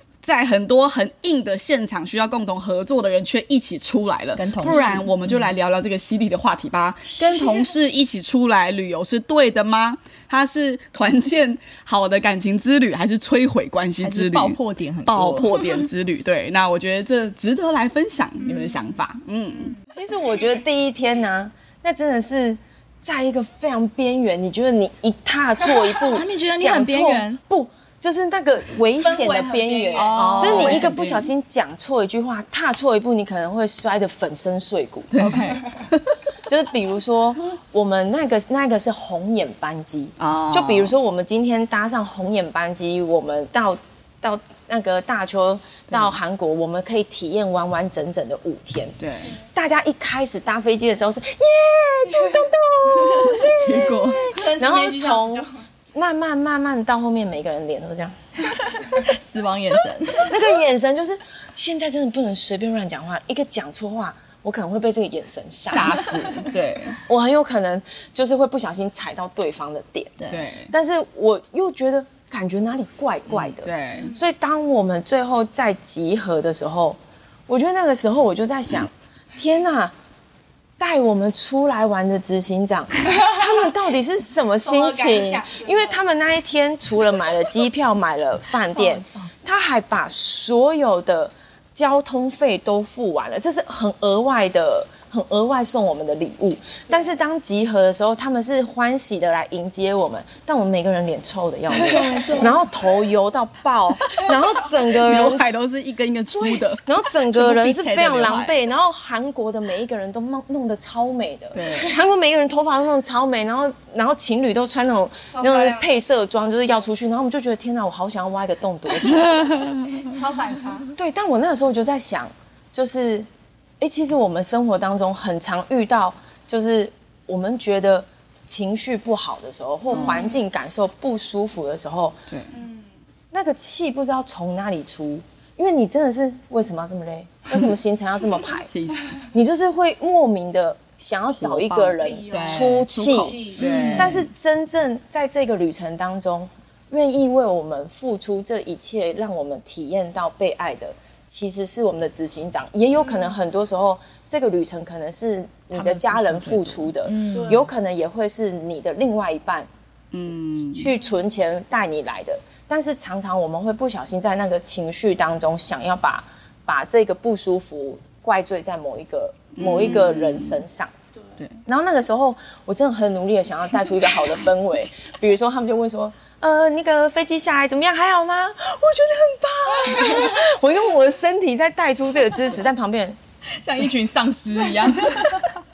在很多很硬的现场需要共同合作的人却一起出来了，跟同事嗯不然我们就来聊聊这个犀利的话题吧。跟同事一起出来旅游是对的吗？它是团建好的感情之旅，还是摧毁关系还之是旅？爆破点很多爆破哦点之旅，对， 那我觉得这值得来分享你们的想法。嗯，其实我觉得第一天呢、那真的是在一个非常边缘，你觉得你一踏错一步，啊 你觉得你很讲错边缘？不，就是那个危险的边缘，哦就是你一个不小心讲错一句话，踏错一步，你可能会摔得粉身碎骨。 OK， 就是比如说，我们那个那个是红眼班机哦就比如说我们今天搭上红眼班机，我们到到那个大邱到韩国，我们可以体验完完整整的五天。对，大家一开始搭飞机的时候是耶，咚咚咚，结果然后从慢慢慢慢到后面，每个人脸都这样，死亡眼神，那个眼神就是现在真的不能随便乱讲话，一个讲错话，我可能会被这个眼神杀死，对我很有可能就是会不小心踩到对方的点， 对对但是我又觉得感觉哪里怪怪的，对，嗯所以当我们最后在集合的时候，我觉得那个时候我就 在想，天哪！带我们出来玩的执 行长，他们到底是什么心什么感情想？因为他们那一天除了买了机票、买了饭店，他还把所有的交通费都付完了，这是很额外的、很额外送我们的礼物。但是当集合的时候，他们是欢喜的来迎接我们，但我们每个人脸臭的要命，然后头油到爆，然后整个刘人海都是一根一根粗的，然后整个人是非常狼全部狈，然后韩国的每一个人都弄弄得超美的，对 韩国每一个人头发都弄得超美，然后然后情侣都穿那种那漂种亮配色装，就是要出去，然后我们就觉得天哪，我好想要挖一个洞躲起来。 超反差，对，但我那个时候就在想，就是，哎、其实我们生活当中很常遇到，就是我们觉得情绪不好的时候，或环境感受不舒服的时候，嗯对，嗯那个气不知道从哪里出，因为你真的是为什么要这么累？为什么行程要这么排？ 气死，你就是会莫名的想要找一个人火爆出出气口。对，但是真正在这个旅程当中，愿意为我们付出这一切，让我们体验到被爱的，其实是我们的执行长。也有可能很多时候，这个旅程可能是你的家人付出的，嗯有可能也会是你的另外一半嗯，去存钱带你来的。但是常常我们会不小心在那个情绪当中，想要把把这个不舒服怪罪在某一个某一个人身上。对然后那个时候，我真的很努力的想要带出一个好的氛 围，比如说他们就问说。呃，那个飞机下来怎么样？还好吗？ 我觉得很棒。 我用我的身体在带出这个支持，但旁边人，像一群丧尸一样，